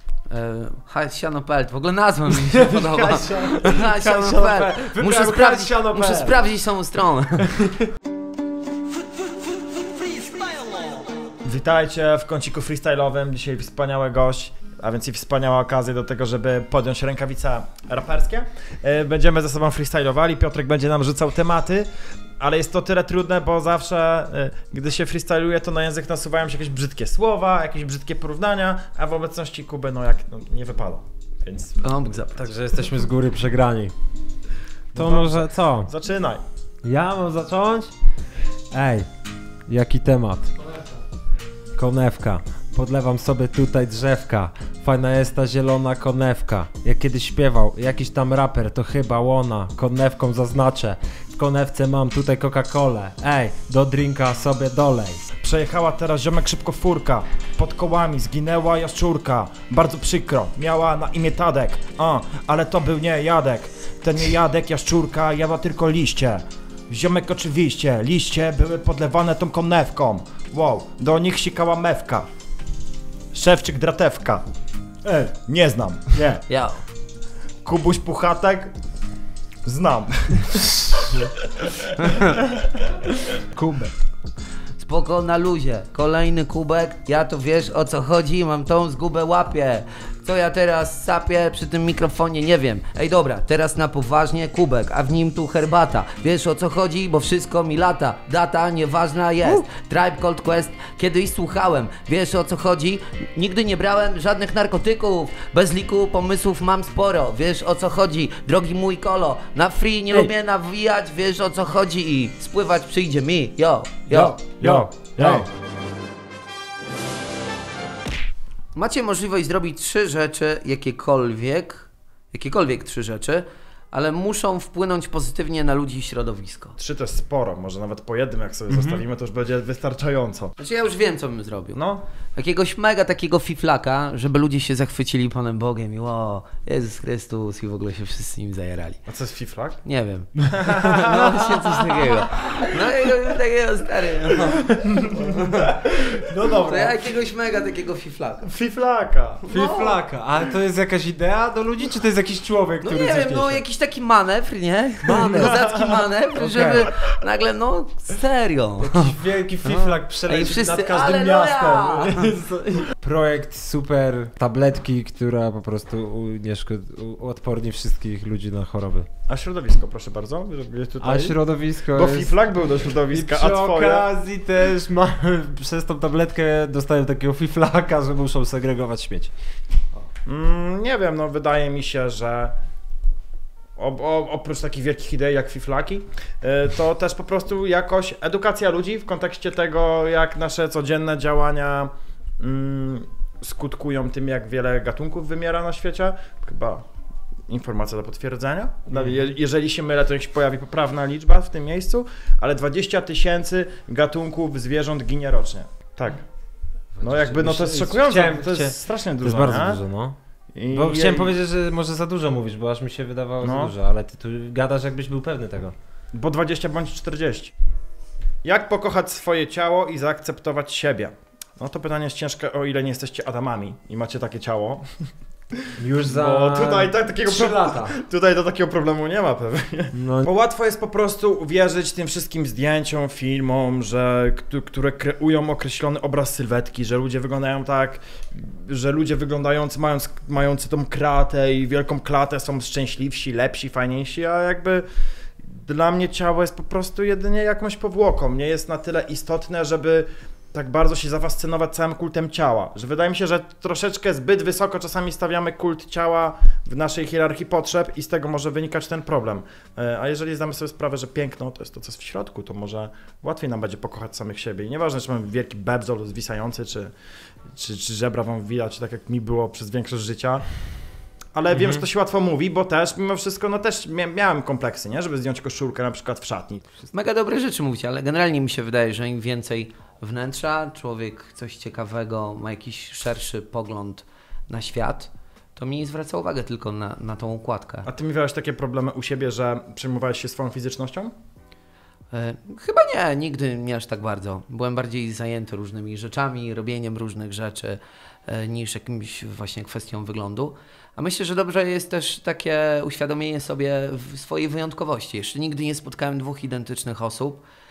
E, Hajs Siano.pl, w ogóle nazwa mi się podoba. Hajs Hajs Siano.pl. Siano.pl. Wybrałem Muszę Siano.pl. muszę sprawdzić tą stronę. Witajcie w kąciku freestyle'owym. Dzisiaj wspaniały gość, a więc i wspaniała okazja do tego, żeby podjąć rękawice raperskie. E, Będziemy ze sobą freestylowali. Piotrek będzie nam rzucał tematy, ale jest to tyle trudne, bo zawsze, e, gdy się freestyluje, to na język nasuwają się jakieś brzydkie słowa, jakieś brzydkie porównania, a w obecności Kuby, no jak no, nie wypada. Więc. Także jesteśmy z góry przegrani. To No może co? zaczynaj. Ja mam zacząć? Ej, jaki temat? Konewka. Podlewam sobie tutaj drzewka. Fajna jest ta zielona konewka. Jak kiedyś śpiewał jakiś tam raper, to chyba łona. Konewką zaznaczę. W konewce mam tutaj Coca-Colę. Ej, do drinka sobie dolej. Przejechała teraz ziomek szybko furka. Pod kołami zginęła jaszczurka. Bardzo przykro, miała na imię Tadek. A, ale to był nie Jadek. Ten nie Jadek, jaszczurka, jadła tylko liście. Ziomek oczywiście, liście były podlewane tą konewką. Wow, do nich sikała mewka. Szewczyk dratewka. E, nie znam, nie. Ja. Kubuś Puchatek? Znam. Kubek. Spoko na luzie. Kolejny kubek. Ja to wiesz o co chodzi, mam tą zgubę łapię. Co ja teraz sapię przy tym mikrofonie, nie wiem. Ej dobra, teraz na poważnie kubek, a w nim tu herbata. Wiesz o co chodzi, bo wszystko mi lata. Data nieważna jest. Tribe Cold Quest kiedyś słuchałem. Wiesz o co chodzi? Nigdy nie brałem żadnych narkotyków. Bez liku pomysłów mam sporo. Wiesz o co chodzi? Drogi mój kolo. Na free nie Ej. lubię nawijać. Wiesz o co chodzi i spływać przyjdzie mi. Yo, yo. jo, jo. Macie możliwość zrobić trzy rzeczy, jakiekolwiek, jakiekolwiek trzy rzeczy, ale muszą wpłynąć pozytywnie na ludzi i środowisko. Trzy to jest sporo, może nawet po jednym jak sobie zostawimy, to już będzie wystarczająco. Znaczy ja już wiem, co bym zrobił. No, Jakiegoś mega takiego fiflaka, żeby ludzie się zachwycili Panem Bogiem i o, Jezus Chrystus i w ogóle się wszyscy nim zajarali. a co jest fiflak? Nie wiem. No właśnie coś takiego. No jakiegoś takiego stary. No. No To ja jakiegoś mega takiego fiflaka. Fiflaka. Fiflaka. A to jest jakaś idea do ludzi, czy to jest jakiś człowiek, No który nie wiem, no jakiś taki manewr, nie? Kozacki manewr, żeby nagle, no serio. Jakiś wielki fiflak Ej, przeleci wszyscy, nad każdym miastem. Projekt super tabletki, która po prostu u- uodporni wszystkich ludzi na choroby. A środowisko, proszę bardzo, tutaj... A środowisko Bo jest... fiflak był do I środowiska, przy a twoje... okazji też mamy, przez tą tabletkę dostają takiego fiflaka, że muszą segregować śmieci. Mm, nie wiem, no wydaje mi się, że o, o, oprócz takich wielkich idei jak fiflaki, y, to też po prostu jakoś edukacja ludzi w kontekście tego, jak nasze codzienne działania skutkują tym, jak wiele gatunków wymiera na świecie. Chyba informacja do potwierdzenia. No, je, jeżeli się mylę, to niech się pojawi poprawna liczba w tym miejscu, ale 20 tysięcy gatunków zwierząt ginie rocznie. Tak. No jakby, no to jest szokujące, Chciałem- to jest chciałem- strasznie To dużo, jest bardzo nie? dużo, no. I Bo chciałem powiedzieć, że może za dużo mówisz, bo aż mi się wydawało No. za dużo, ale ty tu gadasz jakbyś był pewny tego. Bo 20 bądź 40. Jak pokochać swoje ciało i zaakceptować siebie? No to pytanie jest ciężkie, o ile nie jesteście Adamami i macie takie ciało. Już za Bo tutaj tak, takiego trzy pro- lata. Tutaj to takiego problemu nie ma pewnie. No, Bo łatwo jest po prostu uwierzyć tym wszystkim zdjęciom, filmom, że, któ- które kreują określony obraz sylwetki, że ludzie wyglądają tak, że ludzie wyglądający, mając, mający tą kratę i wielką klatę są szczęśliwsi, lepsi, fajniejsi, a jakby dla mnie ciało jest po prostu jedynie jakąś powłoką. Nie jest na tyle istotne, żeby tak bardzo się zafascynować całym kultem ciała, że wydaje mi się, że troszeczkę zbyt wysoko czasami stawiamy kult ciała w naszej hierarchii potrzeb i z tego może wynikać ten problem. E, A jeżeli zdamy sobie sprawę, że piękno to jest to, co jest w środku, to może łatwiej nam będzie pokochać samych siebie. I nieważne, czy mamy wielki bebzol zwisający, czy, czy, czy żebra wam widać, tak jak mi było przez większość życia. Ale wiem, że to się łatwo mówi, bo też mimo wszystko, no też mia miałem kompleksy, nie? Żeby zdjąć koszulkę na przykład w szatni. Mega dobre rzeczy mówicie, ale generalnie mi się wydaje, że im więcej wnętrza, człowiek coś ciekawego, ma jakiś szerszy pogląd na świat, to mniej zwraca uwagę tylko na, na tą układkę. A ty miałeś takie problemy u siebie, że przejmowałeś się swoją fizycznością? E, chyba nie, nigdy nie aż tak bardzo. Byłem bardziej zajęty różnymi rzeczami, robieniem różnych rzeczy, e, niż jakimś właśnie kwestią wyglądu. A myślę, że dobrze jest też takie uświadomienie sobie w swojej wyjątkowości. Jeszcze nigdy nie spotkałem dwóch identycznych osób